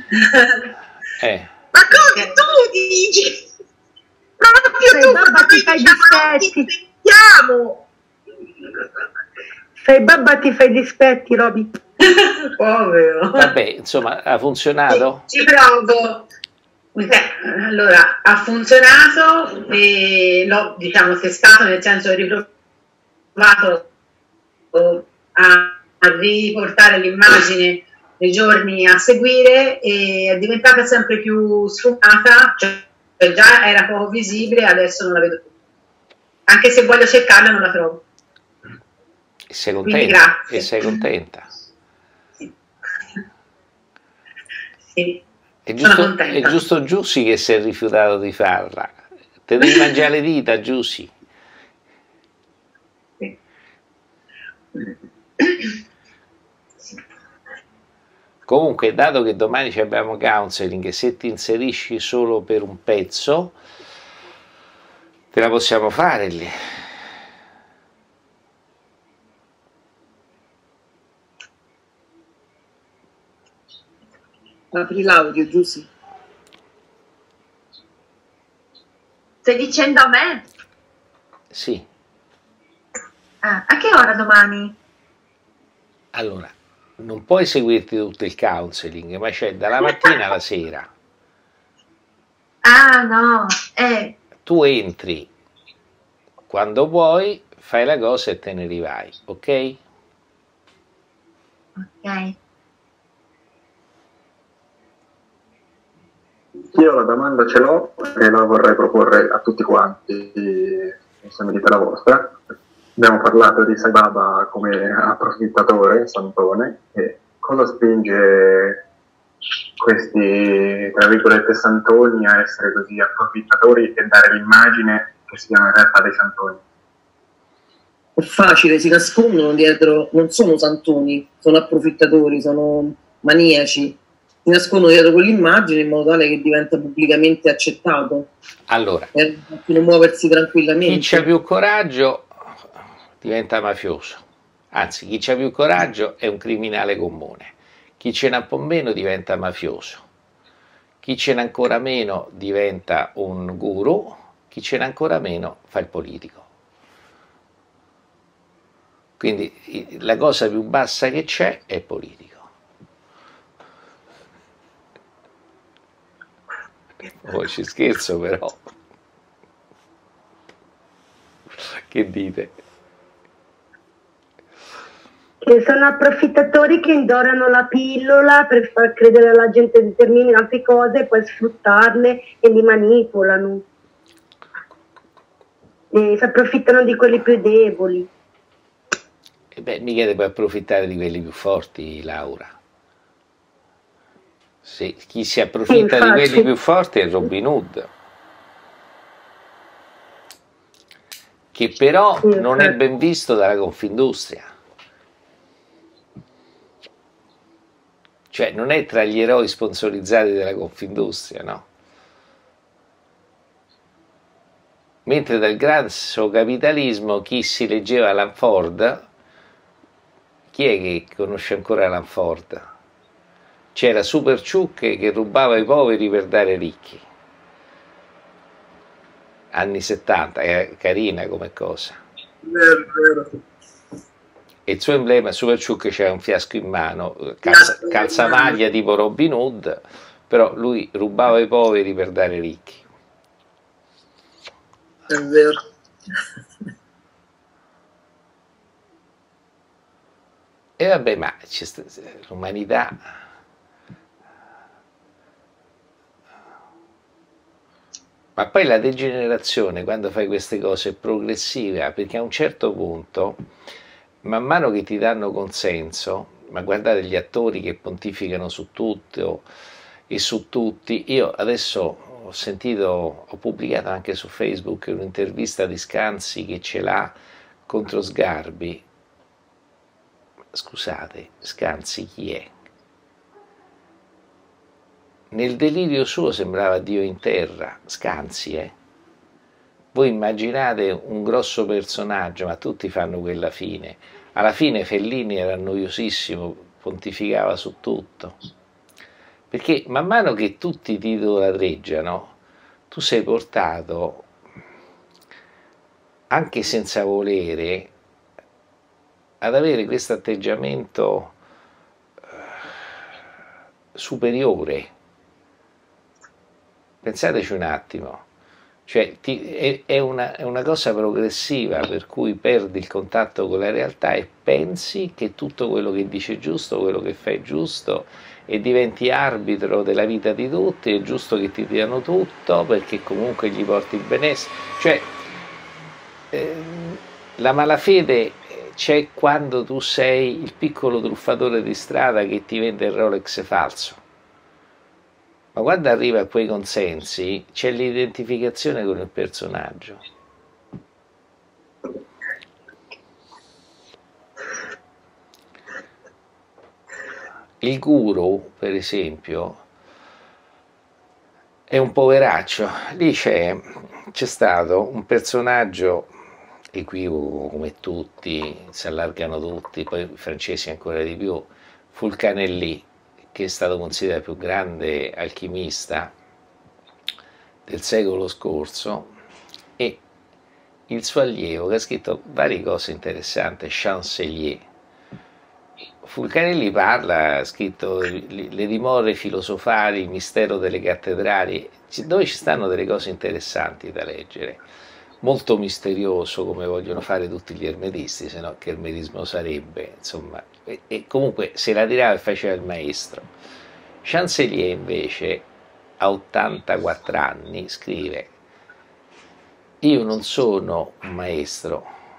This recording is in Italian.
Eh. Ma come tu dici? Proprio Sei tu, babba, quando ti fai diciamo dispetti. sentiamo. Sei babba, ti fai dispetti, Roby. Povero. Vabbè, insomma, ha funzionato? Ci provo. Eh, Allora, ha funzionato e l'ho diciamo testato, nel senso ho riprovato a, a riportare l'immagine nei giorni a seguire e è diventata sempre più sfumata, cioè già era poco visibile, adesso non la vedo più. Anche se voglio cercarla non la trovo. E sei contenta? E sei contenta? Sì. È giusto, è giusto Giussi che si è rifiutato di farla. Te devi mangiare le dita, Giussi. Comunque, dato che domani ci abbiamo counseling e se ti inserisci solo per un pezzo, te la possiamo fare lì. Apri l'audio, Giussi. Stai dicendo a me? Sì, Ah, a che ora domani? allora, non puoi seguirti tutto il counseling, ma c'è dalla mattina alla sera. Ah, no. Eh, Tu entri quando vuoi, fai la cosa e te ne rivai, ok? ok. Io la domanda ce l'ho e la vorrei proporre a tutti quanti, mi dite la vostra. Abbiamo parlato di Sai Baba come approfittatore, Santone, e cosa spinge questi, tra virgolette, santoni a essere così approfittatori e dare l'immagine che siano in realtà dei santoni? È facile, si nascondono dietro, non sono santoni, sono approfittatori, sono maniaci, si nascondono dietro quell'immagine in modo tale che diventa pubblicamente accettato. Allora, per non muoversi tranquillamente. chi ha più coraggio diventa mafioso, anzi chi ha più coraggio è un criminale comune, chi ce n'ha un po' meno diventa mafioso, chi ce n'ha ancora meno diventa un guru, chi ce n'ha ancora meno fa il politico. Quindi la cosa più bassa che c'è è il politico. Oh, ci scherzo però. Che dite? Che sono approfittatori che indorano la pillola per far credere alla gente determinate cose e poi sfruttarle e li manipolano. E si approfittano di quelli più deboli. E beh, mica puoi approfittare di quelli più forti, Laura. Se chi si approfitta di infatti. quelli più forti è Robin Hood. Che però non è ben visto dalla Confindustria. Cioè, non è tra gli eroi sponsorizzati della Confindustria, no? Mentre dal grasso capitalismo chi si leggeva Alan Ford, chi è che conosce ancora Alan Ford? C'era Super Ciuc che rubava ai poveri per dare ai ricchi. Anni 70, è carina come cosa. Vero, vero. E il suo emblema, Super Ciuc, c'era un fiasco in mano, eh, calza, calzamaglia tipo Robin Hood, però lui rubava ai poveri per dare ai ricchi. È vero. E vabbè, ma c'è sta- l'umanità Ma poi la degenerazione, quando fai queste cose, è progressiva, perché a un certo punto, man mano che ti danno consenso, ma guardate gli attori che pontificano su tutto e su tutti, io adesso ho sentito, ho pubblicato anche su Facebook un'intervista di Scanzi che ce l'ha contro Sgarbi. Scusate, Scanzi chi è? Nel delirio suo sembrava Dio in terra, Scanzi, eh? Voi immaginate un grosso personaggio, ma tutti fanno quella fine. Alla fine Fellini era noiosissimo, pontificava su tutto. Perché man mano che tutti ti idolatreggiano, tu sei portato, anche senza volere, ad avere questo atteggiamento eh, superiore. Pensateci un attimo, cioè ti- è, è una, è una cosa progressiva per cui perdi il contatto con la realtà e pensi che tutto quello che dici è giusto, quello che fai è giusto e diventi arbitro della vita di tutti, è giusto che ti diano tutto perché comunque gli porti il benessere. Cioè, ehm, la malafede c'è quando tu sei il piccolo truffatore di strada che ti vende il Rolex falso. Ma quando arriva a quei consensi c'è l'identificazione con il personaggio. Il guru, per esempio, è un poveraccio. Lì c'è, stato un personaggio equivoco come tutti, si allargano tutti, poi i francesi ancora di più, Fulcanelli, che è stato considerato il più grande alchimista del secolo scorso, e il suo allievo che ha scritto varie cose interessanti, Chancelier. Fulcanelli parla, ha scritto le dimore filosofali, il mistero delle cattedrali, dove ci stanno delle cose interessanti da leggere. Molto misterioso come vogliono fare tutti gli ermetisti, se no che ermetismo sarebbe, insomma. E, e comunque se la tirava e faceva il maestro. Chancelier invece a 84 anni scrive io non sono un maestro,